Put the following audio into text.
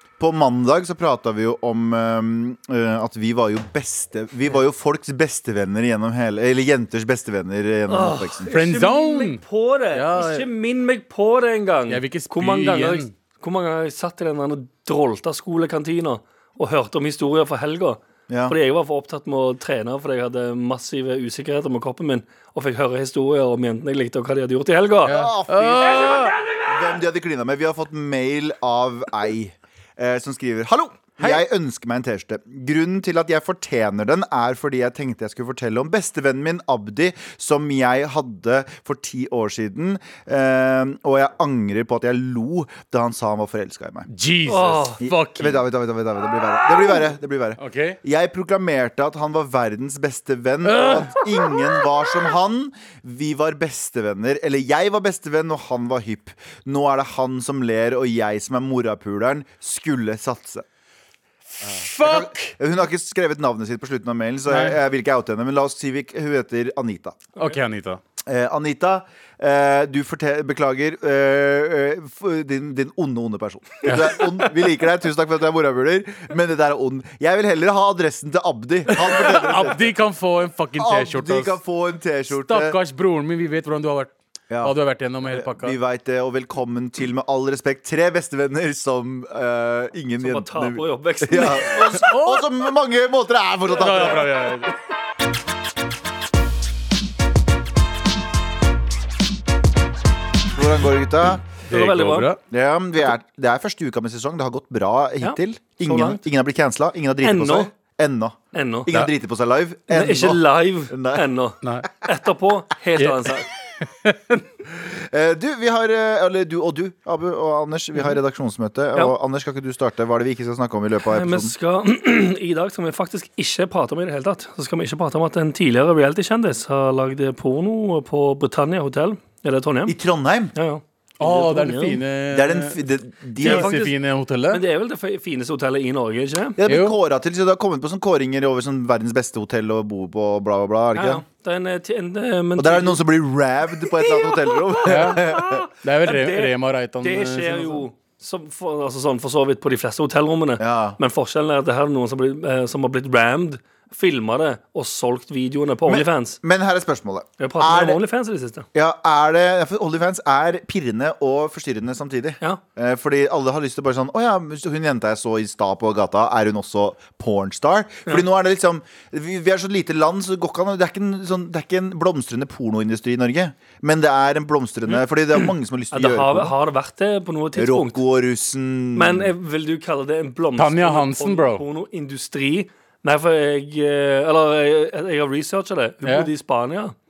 På mandag så prata vi jo om ehm, eh, at vi var jo beste Vi var jo folks bestevenner gjennom hele Eller jenters bestevenner gjennom oppveksten. Friendzone! Ikke minn meg på det! Ja. Ikke minn meg på det engang! Jeg vil ikke spy hvor mange ganger, igjen. Jeg, hvor mange ganger jeg satt i den der drolta skolekantina og hørte om historier fra helga. Ja. Fordi jeg var for opptatt med å trene fordi jeg hadde massive usikkerheter med kroppen min. Og fikk høre historier om jentene jeg likte, og hva de hadde gjort i helga. Å, fy faen. Hvem de hadde klina med. Vi har fått mail av ei eh, som skriver Hallo! Jeg ønsker meg en T-skjorte. Grunnen til at jeg fortjener den, er fordi jeg tenkte jeg skulle fortelle om bestevennen min Abdi, som jeg hadde for ti år siden. Eh, og jeg angrer på at jeg lo da han sa han var forelska i meg. Jesus Åh, fuck Vent, da, vent, da, vent, da, vent, da, det blir verre. Det blir verre. Det blir verre. Ok. Jeg proklamerte at han var verdens beste venn, Øh! og at ingen var som han. Vi var bestevenner. Eller jeg var bestevenn, og han var hypp. Nå er det han som ler, og jeg som er morapuleren, skulle satse. Fuck! Hun har ikke skrevet navnet sitt på slutten av mailen, så jeg, jeg vil ikke oute henne. Men la oss si vi, hun heter Anita. OK, Anita. Eh, Anita, eh, du forte- beklager eh, eh, f- din, din onde, onde person. Du er ond. Vi liker deg. Tusen takk for at du er morapuler, men dette er ond. Jeg vil heller ha adressen til Abdi. Han fortjener det. Abdi kan få en fucking T-skjorte. Abdi kan ass. få en T-skjorte. Stakkars broren min, vi vet hvordan du har vært. Ja. Hva du har vært gjennom hele pakka. Vi veit det, og velkommen til, med all respekt, tre bestevenner som eh, ingen Bare taper i oppveksten. ja. og, s- og som på mange måter er fortsatt Ja, ja, tapere. bra, ja, ja. Hvordan går det, gutta? Det var veldig bra. Ja, vi er, det er første uka med sesong. Det har gått bra hittil. så Ingen, langt. ingen har blitt cancela. Ingen har driti på Ennå. seg. Ennå. Ennå. Ingen har driti på seg live. Nei, Ikke Ennå. live Nei. ennå. Nei. Etterpå helt annen sak. Eh, Du, vi har, eh, eller du og du, Abu og Anders, vi har redaksjonsmøte. Mhm. Ja. Og Anders, skal ikke du starte? Hva er det vi ikke skal snakke om i løpet av Eh, Vi episoden? skal, I dag skal vi faktisk ikke prate om i det hele tatt. Så skal vi ikke prate om at en tidligere reality-kjendis har lagd porno på Britannia hotell. Er det Trondheim? I Trondheim? Ja, ja. Å, det er det fine Det er den fi- det, de Det har fine, er faktisk- fine Men hotellet. det er vel det fi- fineste hotellet i Norge, ikke det? ja, det blir Jo. kåra til, så det har kommet på sånn kåringer over sånn verdens beste hotell å bo på, og bla, bla, bla. Er det ikke? Ja, ja. Det er en, eh, ti- en, eh, men Og der er det noen som blir raved på et eller annet hotellrom. Det er vel Re det- Rema Reitan Det eh, skjer sin, altså. jo som for, altså sånn, for så vidt på de fleste hotellrommene. Ja. Men forskjellen er at det her er noen som, blir, eh, som har blitt rammed, filma det og solgt videoene på Men- Onlyfans. Men her er spørsmålet. Vi har pratet Er mye det- om Onlyfans i det siste. Ja, er det, ja, for Onlyfans er pirrende og forstyrrende samtidig. Ja. Eh, fordi alle har lyst til å bare sånn Å ja, hun jenta jeg så i stad på gata, er hun også pornstar? Fordi nå er det liksom vi, vi er så lite land, så det går ikke an å- det er ikke en sånn, Det er ikke en blomstrende pornoindustri i Norge. Men det er en blomstrende Fordi det er mange som har lyst Mm. Ja, til å det har, gjøre porno. har det vært det på noe tidspunkt. Rocco og russen Men eh, vil du kalle det en Mm. Tanja Hansen, blomstrende bro. porno- pornoindustri? Nei, for jeg eh, Eller jeg, jeg har researcha det. Hun Ja. bodde i Spania.